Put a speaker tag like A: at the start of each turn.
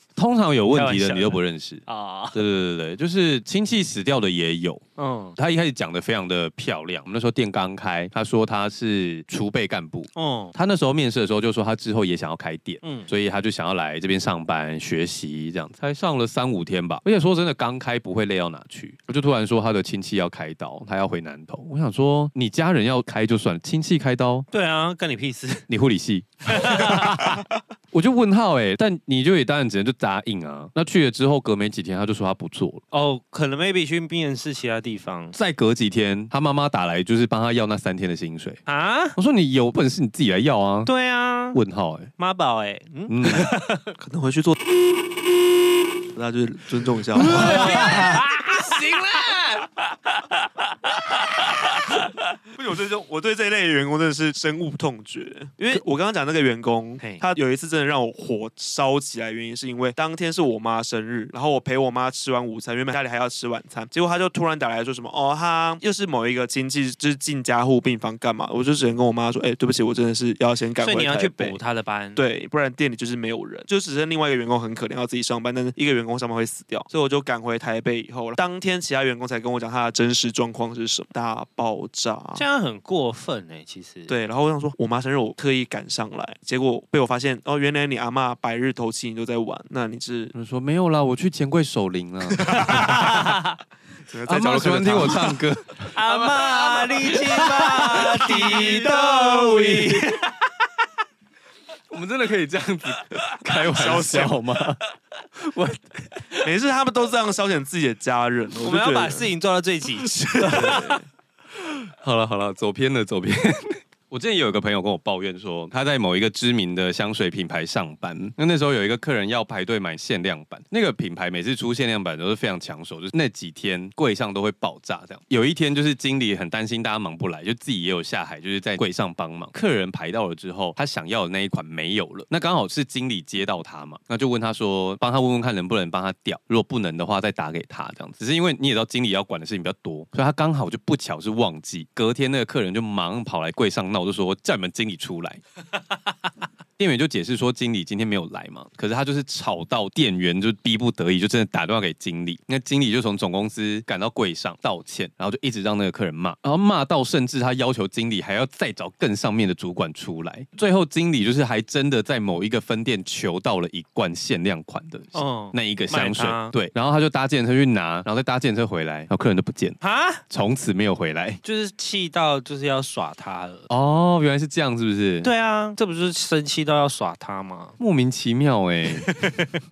A: 通常有问题
B: 开玩
A: 的
B: 笑的
A: 你都不认识。
B: 啊，
A: 对对对对，就是亲戚死掉的也有。
B: 嗯
A: 他一开始讲的非常的漂亮，我们那时候店刚开，他说他是储备干部，
B: 嗯
A: 他那时候面试的时候就说他之后也想要开店。
B: 嗯，
A: 所以他就想要来这边上班学习，这样子才上了三五天吧。而且说真的，刚开不会累到哪去。我就突然说他的亲戚要开刀，他要回南投。我想说，你家人要开就算了，亲戚开刀，
B: 对啊，干你屁事。
A: 你护理系？ 我就问号哎、但你就也当然只能就答应啊。那去了之后，隔没几天他就说他不做了。
B: 哦，可能 maybe 去面试其他地方
A: 再隔几天，他妈妈打来就是帮他要那三天的薪水。
B: 啊？
A: 我说你有本事你自己来要啊。
B: 对啊，
A: 问号哎、
B: 妈宝哎，嗯，
A: 嗯，
C: 可能回 去做，大家就是尊重一下。不行我对这我对这一类的员工真的是深恶痛绝，因为我刚刚讲那个员工
B: 嘿，
C: 他有一次真的让我火烧起来，原因是因为当天是我妈生日，然后我陪我妈吃完午餐，原本家里还要吃晚餐，结果他就突然打来说什么哦，他又是某一个亲戚，就是进加护病房干嘛？我就只能跟我妈说，哎、对不起，我真的是要先 赶
B: 所
C: 回
B: 以
C: 台
B: 你
C: 北。
B: 要去补他的班。，
C: 对，不然店里就是没有人，就只剩另外一个员工很可怜，要自己上班，但是一个员工上班会死掉，所以我就赶回台北以后，当天其他员工才跟我讲他的真实状况是什么，大爆炸。
B: 这样很过分哎，其实。
C: 对，然后我想说，我妈生日我特意赶上来，结果被我发现，哦，原来你阿嬷百日头七你都在玩，那你是
D: 嗯
A: 他们说没有啦，我去钱柜守灵 了。
C: 怎么在
A: 阿
C: 角
A: 妈
C: 落
A: 喜欢
C: 看着
A: 听我
C: 她？
A: 唱歌。
B: 阿妈，你今把地到位。
A: 我们真的可以这样子 开 玩笑吗？
C: 每次他们都这样消遣自己的家人，我
B: 我
C: 就
B: 们要
C: 觉
B: 把
C: 得
B: 事情做到最极致。
A: 好了好了，走偏了走偏 了。我之前有一个朋友跟我抱怨说，他在某一个知名的香水品牌上班。那那时候有一个客人要排队买限量版，那个品牌每次出限量版都是非常抢手，就是那几天柜上都会爆炸这样。有一天就是经理很担心大家忙不来，就自己也有下海，就是在柜上帮忙。客人排到了之后，他想要的那一款没有了，那刚好是经理接到他嘛，那就问他说，帮他问问看能不能帮他调，如果不能的话再打给他这样子。只是因为你也知道经理要管的事情比较多，所以他刚好就不巧是忘记，隔天那个客人就忙跑来柜上闹，就说叫你们经理出来。店员就解释说，经理今天没有来嘛，可是他就是吵到店员，就逼不得已，就真的打电话给经理。那经理就从总公司赶到柜上道歉，然后就一直让那个客人骂，然后骂到甚至他要求经理还要再找更上面的主管出来。最后经理就是还真的在某一个分店求到了一罐限量款的
B: 嗯，
A: 那一个香水
B: 买它，
A: 对，然后他就搭电车去拿，然后再搭电车回来，然后客人就不见了，
B: 啊，
A: 从此没有回来。
B: 就是气到就是要耍他了。
A: 哦，原来是这样，是不是？，
B: 对啊，这不是生气到要耍他吗？
A: 莫名其妙哎、